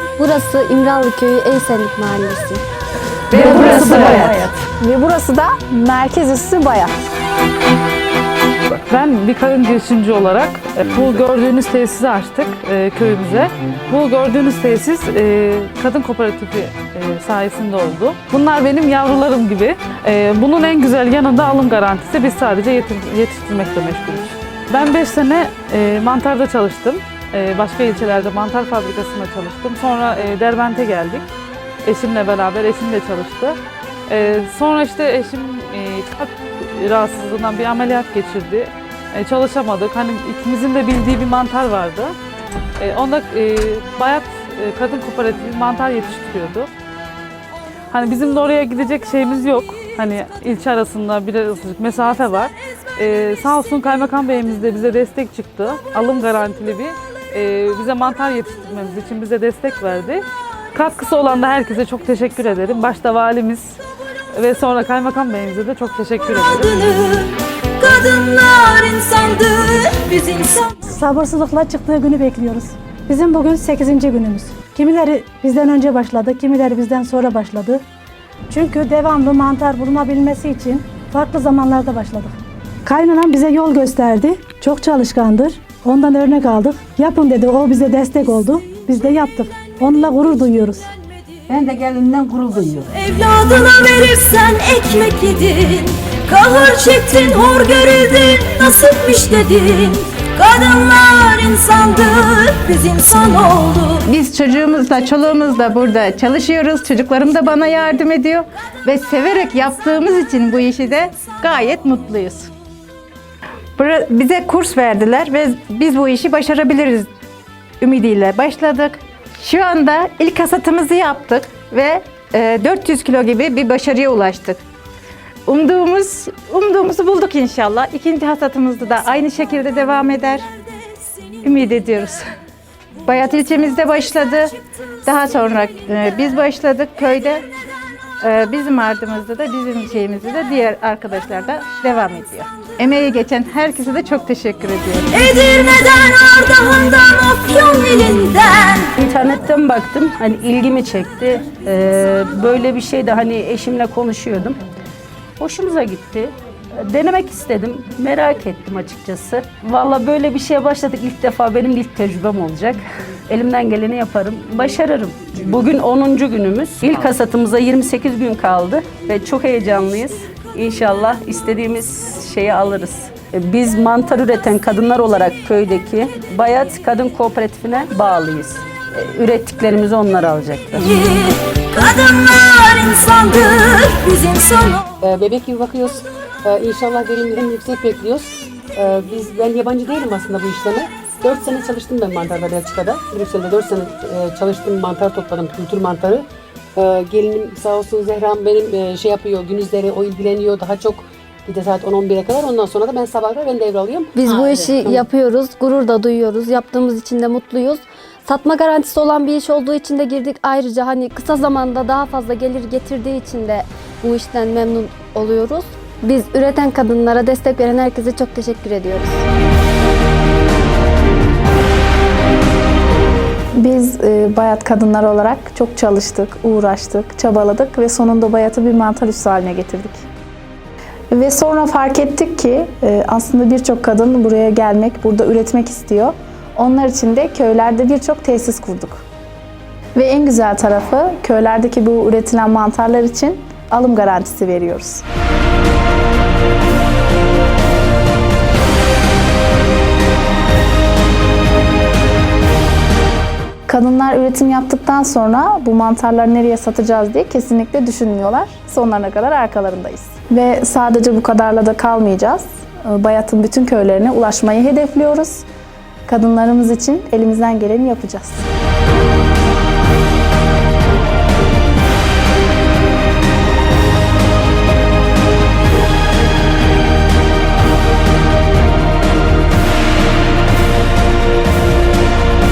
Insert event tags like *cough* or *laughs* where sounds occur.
Burası İmralı Köyü Eysenlik Mahallesi. Ve burası Bayat. Ve burası da merkez üssü Bayat. Ben bir kadın girişimci olarak e, bu gördüğünüz tesisi açtık e, köyümüze. Bu gördüğünüz tesis e, kadın kooperatifi e, sayesinde oldu. Bunlar benim yavrularım gibi. E, bunun en güzel yanı da alım garantisi. Biz sadece yetir- yetiştirmekle meşgulüz. Ben 5 sene e, mantarda çalıştım. E, başka ilçelerde mantar fabrikasında çalıştım. Sonra e, Derbent'e geldik. Eşimle beraber, eşim de çalıştı. E, sonra işte eşim e, kalp rahatsızlığından bir ameliyat geçirdi. E, çalışamadık. Hani ikimizin de bildiği bir mantar vardı. E, onda e, Bayat e, Kadın Kooperatifi mantar yetiştiriyordu. Hani bizim de oraya gidecek şeyimiz yok. Hani ilçe arasında bir arasılık mesafe var. E, sağ olsun Kaymakam Beyimiz de bize destek çıktı. Alım garantili bir e, bize mantar yetiştirmemiz için bize destek verdi. Katkısı olan da herkese çok teşekkür ederim. Başta valimiz ve sonra Kaymakam Beyimize de çok teşekkür ederim. Kadınlar insandır biz insan Sabırsızlıkla çıktığı günü bekliyoruz. Bizim bugün 8. günümüz. Kimileri bizden önce başladı, kimileri bizden sonra başladı. Çünkü devamlı mantar bulunabilmesi için farklı zamanlarda başladık. Kaynanam bize yol gösterdi. Çok çalışkandır. Ondan örnek aldık. Yapın dedi, o bize destek oldu. Biz de yaptık. Onunla gurur duyuyoruz. Ben de gelinimden gurur duyuyorum. Evladına verirsen ekmek yedin Kahır çektin hor görüldün Nasipmiş dedin Kadınlar insandır biz insanoğlu Biz çocuğumuzla, çoluğumuzla burada çalışıyoruz. Çocuklarım da bana yardım ediyor. Ve severek yaptığımız için bu işi de gayet mutluyuz. Bize kurs verdiler ve biz bu işi başarabiliriz ümidiyle başladık. Şu anda ilk hasatımızı yaptık ve e, 400 kilo gibi bir başarıya ulaştık. Umduğumuz, umduğumuzu bulduk inşallah. İkinci hasatımızda da aynı şekilde devam eder. Ümit ediyoruz. *laughs* Bayat ilçemizde başladı. Daha sonra e, biz başladık köyde. E, bizim ardımızda da bizim şeyimizde de diğer arkadaşlar da devam ediyor. Emeği geçen herkese de çok teşekkür ediyorum. Edirne'den İnternetten baktım hani ilgimi çekti. Ee, böyle bir şey de hani eşimle konuşuyordum. Hoşumuza gitti. Denemek istedim. Merak ettim açıkçası. Valla böyle bir şeye başladık. İlk defa benim ilk tecrübem olacak. Elimden geleni yaparım. Başarırım. Bugün 10. günümüz. İlk hasatımıza 28 gün kaldı ve çok heyecanlıyız. İnşallah istediğimiz şeyi alırız. Biz mantar üreten kadınlar olarak köydeki Bayat Kadın Kooperatifine bağlıyız. Ürettiklerimizi onlar alacaklar. Kadınlar insandır biz insanoğlu Ee, bebek gibi bakıyoruz. Ee, inşallah verimlerini yüksek bekliyoruz. Ee, biz ben yabancı değilim aslında bu işleme. 4 sene çalıştım ben mantarda Belçika'da. Brüksel'de 4 sene e, çalıştım, mantar topladım, kültür mantarı. Ee, gelinim sağ olsun Zehram benim e, şey yapıyor, gündüzleri o ilgileniyor daha çok. Bir de saat 10-11'e kadar ondan sonra da ben sabahlar ben devralıyorum. Biz bu işi yapıyoruz, gurur da duyuyoruz. Yaptığımız için de mutluyuz. Satma garantisi olan bir iş olduğu için de girdik. Ayrıca hani kısa zamanda daha fazla gelir getirdiği için de bu işten memnun oluyoruz. Biz üreten kadınlara destek veren herkese çok teşekkür ediyoruz. Biz e, Bayat kadınlar olarak çok çalıştık, uğraştık, çabaladık ve sonunda Bayat'ı bir mantar üssü haline getirdik. Ve sonra fark ettik ki e, aslında birçok kadın buraya gelmek, burada üretmek istiyor. Onlar için de köylerde birçok tesis kurduk. Ve en güzel tarafı köylerdeki bu üretilen mantarlar için alım garantisi veriyoruz. Kadınlar üretim yaptıktan sonra bu mantarları nereye satacağız diye kesinlikle düşünmüyorlar. Sonlarına kadar arkalarındayız. Ve sadece bu kadarla da kalmayacağız. Bayat'ın bütün köylerine ulaşmayı hedefliyoruz. Kadınlarımız için elimizden geleni yapacağız.